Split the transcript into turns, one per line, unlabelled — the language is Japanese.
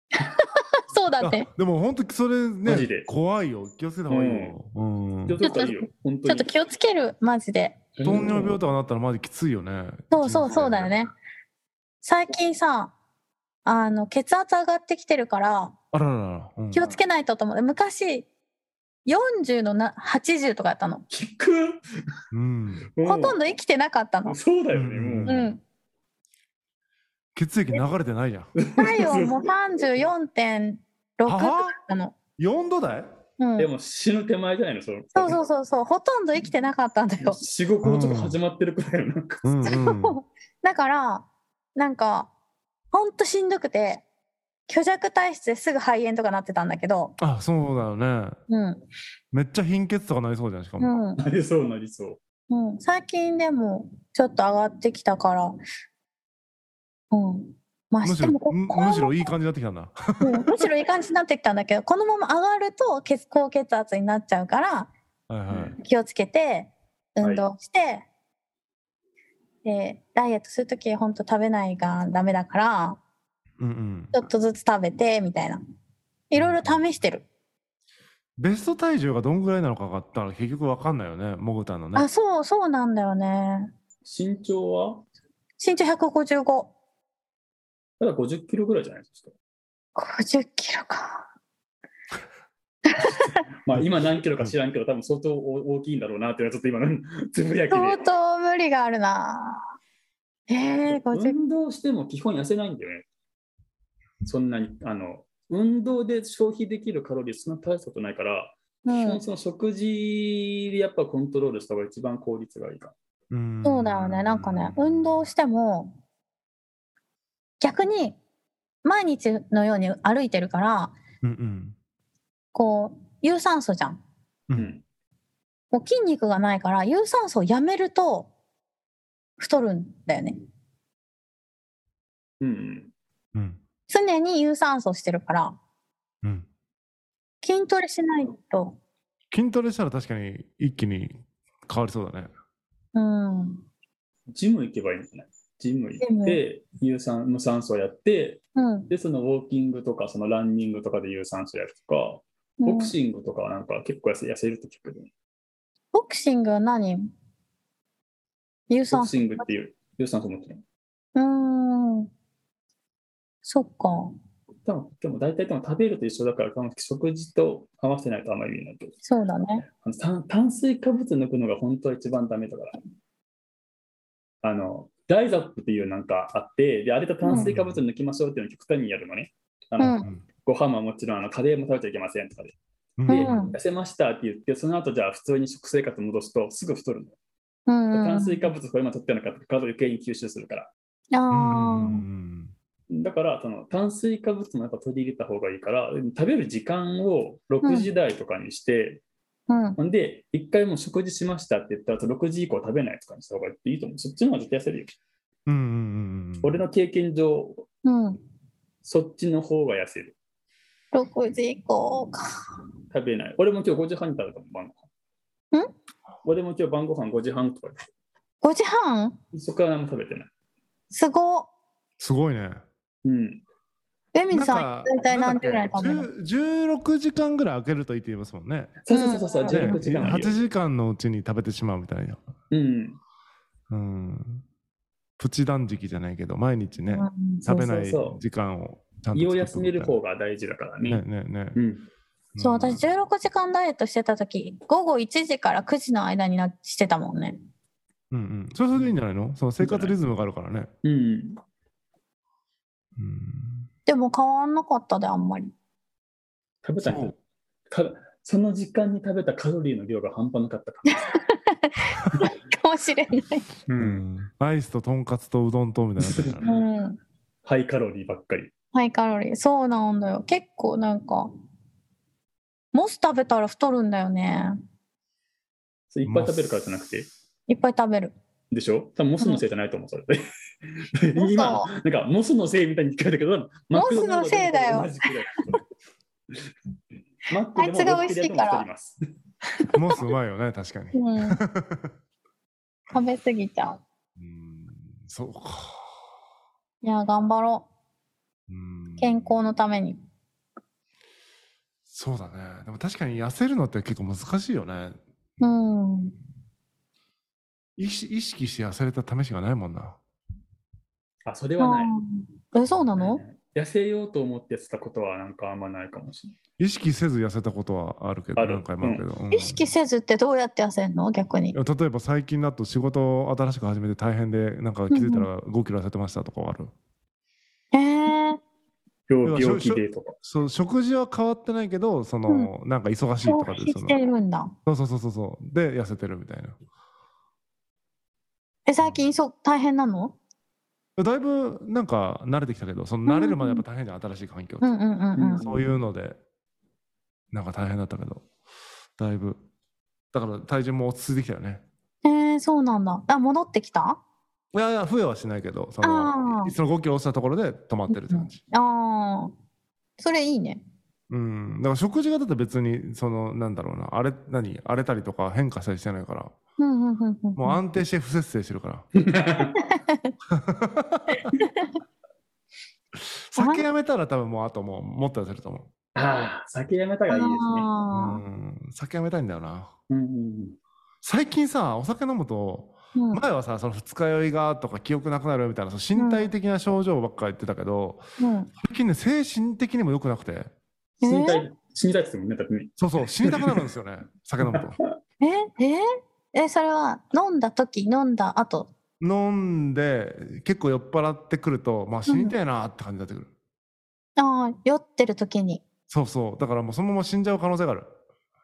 そうだ
あ
って
でも本当それ
マジで
ね、怖いよ。気をつけた方がいいよ。うん
ちょっと太るよ、本
ちょ
当
っ
に
と。気をつけるマジで
糖尿病とかなったらマジきついよね。
そうそうそうだよ。ね最近さあの血圧上がってきてるから
あららら。うん
気をつけないとと思って昔40のな80とかやったの
聞く
うん。
ほ
ほとんど生きてなかったの
そうだよね、もう。
う
うん
ん
血液流れてないじゃん。
体温も34.6とかだったの
4度台
うん
でも死ぬ手前じゃないの、その。
そうそうそうそうほとんど生きてなかったんだよ
仕事もちょっと始まってるくらいの、なんか。
うんうん。
だからなんかほんとしんどくて虚弱体質ですぐ肺炎とかなってたんだけど
あ、そうだよね。
うん
めっちゃ貧血とかなりそうじゃん、しか
う
も。
ん
なりそうなりそう。
うん、最近でもちょっと上がってきたから、うん、まあ
むし
で
ろ、
もこ
む
この
むしろいい感じになってきたんだ。
うんむしろいい感じになってきたんだけどこのまま上がると血高血圧になっちゃうから
はいは
う
い。
気をつけて
はい
運動して、でダイエットする時ほんと食べないがダメだから
うんうん
ち。ょっとずつ食べてみたいないろいろ試してる、
ベスト体重がどんぐらいなのかがあったら結局わかんないよね、モグタンのね
あ。そうそうなんだよね
身長は
身長15550
ただ50キロぐらいじゃないですか。
キロか
まあ今何キロか知らんけど、多分相当お大きいんだろうなっていうのはち ょっと今のつぶやき
相
で。
当無理があるなえー、50
運動しても基本痩せないんだよね。そんなに、あの、運動で消費できるカロリーそんな大したことないから、
う
基
ん
本その食事でやっぱコントロールした方が一番効率がいいか。
うん
そうだよねなんかね運動しても逆に毎日のように歩いてるから
うんうん。
こう有酸素じゃん
う。
うんん。
もう筋肉がないから有酸素をやめると太るんだよね
うんうん。
うん。
常に有酸素してるから
うん。
筋トレしないと
筋トレしたら確かに一気に変わりそうだね。
うん
ジム行けばいいんじゃないジム
ジ
行っ
ム
て、有酸無酸素やって、
うん
で、そのウォーキングとか、そのランニングとかで有酸素やるとか、
うん
ボクシングとかはなんか結構痩せ痩せるって聞くけどね、
ボクシングは何有
ボ
酸
ク
素
シングっていう有酸素持ってない。
うーんそっか
多分でも大体でも食べると一緒だから多分食事と合わせないとあんまり意味ないと思う
そうだね。
あの炭炭水化物抜くのが本当は一番ダメだから。あの、ライザップっていうなんかあって、で、あれと炭水化物抜きましょうっていうのを極端にやるのね。あ
う
の
ん。
ご飯はもちろんあのカレーも食べちゃいけませんとかで。
うん
で、
うん
痩せましたって言って、その後じゃあ普通に食生活戻すとすぐ太るのよ。
うん。
炭水化物これ今取ってなかったから余計に吸収するから。
あ
だから、その炭水化物もやっぱ取り入れた方がいいから、食べる時間を6時台とかにして、
あ。うん。
ほんで、一回もう食事しましたって言ったら、6時以降食べないとかにした方がいいと思う。そっちの方が絶対痩せるよ。
うんうんうん
俺の経験上、
うん。
そっちの方が痩せる。
6時以降か。
食べない。俺も今日5時半に食べたもん、晩ご飯。
ん
俺も今日晩ご飯5時半とか
5時半
で、そこから何も食べてない。
すごっ。
すごいね
うん。
エミ
なん
さ
か
ん、大体何時ぐらい
なんだっ
食
け
べる
10 16時間ぐらい空けるといいって言いますもんね
そうそうそうそう、
うん
ね
16時間あるよ
8時間のうちに食べてしまうみたいな
うん。
うんプチ断食じゃないけど毎日ね、
のうん
そう
食
そう
べ
そう
ない時間をちゃんと作っとくみたいな
胃を休める方が大事だからね。
ねねね
うん。
そう、私16時間ダイエットしてた時、午後1時から9時の間になしてたもんね。
うんうんそれそれでいいんじゃないのその生活リズムがあるからね
うん。
うん
でも変わんなかったで、あんまり。
食べた人
そう
かその時間に食べたカロリーの量が半端なかったか
かもしれない。
ら。
う。んアイスととんかつとうどんとみたいな感じだね
うん。
ハイカロリーばっかり。
ハイカロリー。そうなんだよ。結構なんか、モス食べたら太るんだよね。
それいっぱい食べるからじゃなくて。
いっぱい食べる。
でしょ多分モスのせいじゃないと思う、それ。
モス
今、
は
なんかモスのせいみたいに聞かれたけど、マクドナルドと同じくらい。マッ クでもロッテリアでも太ります。
モスうまいよね確かに
うん。食べ過ぎちゃう。
うんそうか
いや、頑張ろ
うん
う。健康のために。
そうだねでも確かに痩せるのって結構難しいよね
うん。
意識意識して痩せれた試しがないもんな
あ、それはない。
うんえ、そうなの
痩せようと思ってやってたことはなんかあんまないかもしれない。
意識せず痩せたことはあるけど
ある
何回もあるけど、うん
意識せずってどうやって痩せんの逆に
い。や例えば最近だと仕事を新しく始めて大変でなんか気づいたら5キロ痩せてましたとかはある、
えー、
病
いや
病気でとか。
そう食事は変わってないけどその、なんか忙しいと
消
かで
費
そ
してるんだ。
のそうそうそうそうで痩せてるみたいな
え、最近そう大変なの
だいぶなんか慣れてきたけどその慣れるまでやっぱ大変じゃん、新しい環境って、
うんうんうんうん。
そういうのでなんか大変だったけどだいぶだから体重も落ち着いてきたよね
えー、そうなんだ。あ、戻ってきた
いやいや増えはしないけどそ
あ
の
ー
その5キロ落ちたところで止まってるって感じ、
ああ。それいいね。
うん、だから食事がだって別にそのなんだろうなあれ何荒れたりとか変化したりしてないから
うんうんうんうん。
もう安定して不節制して るから酒やめたら多分もうあともうもっと痩せると思う、
ああ、酒やめたがいいですね。
あ
うん、酒やめたいんだよな
うんうん
最近さお酒飲むと
ーうん
前はさその二日酔いがとか記憶なくなるみたいなその身体的な症状ばっかり言ってたけど、
うん
最近ね精神的にも良くなくて
う
え
ん。死にたい、死にたいって言ってもんね、だってね。
そうそう死にたくなるんで すよね酒飲むと
えええそれは飲んだ時飲んだ後
飲んで結構酔っ払ってくるとまあ死にたいなって感じになってくる、
ああ酔ってる時に
そうそうだからもうそのまま死んじゃう可能性がある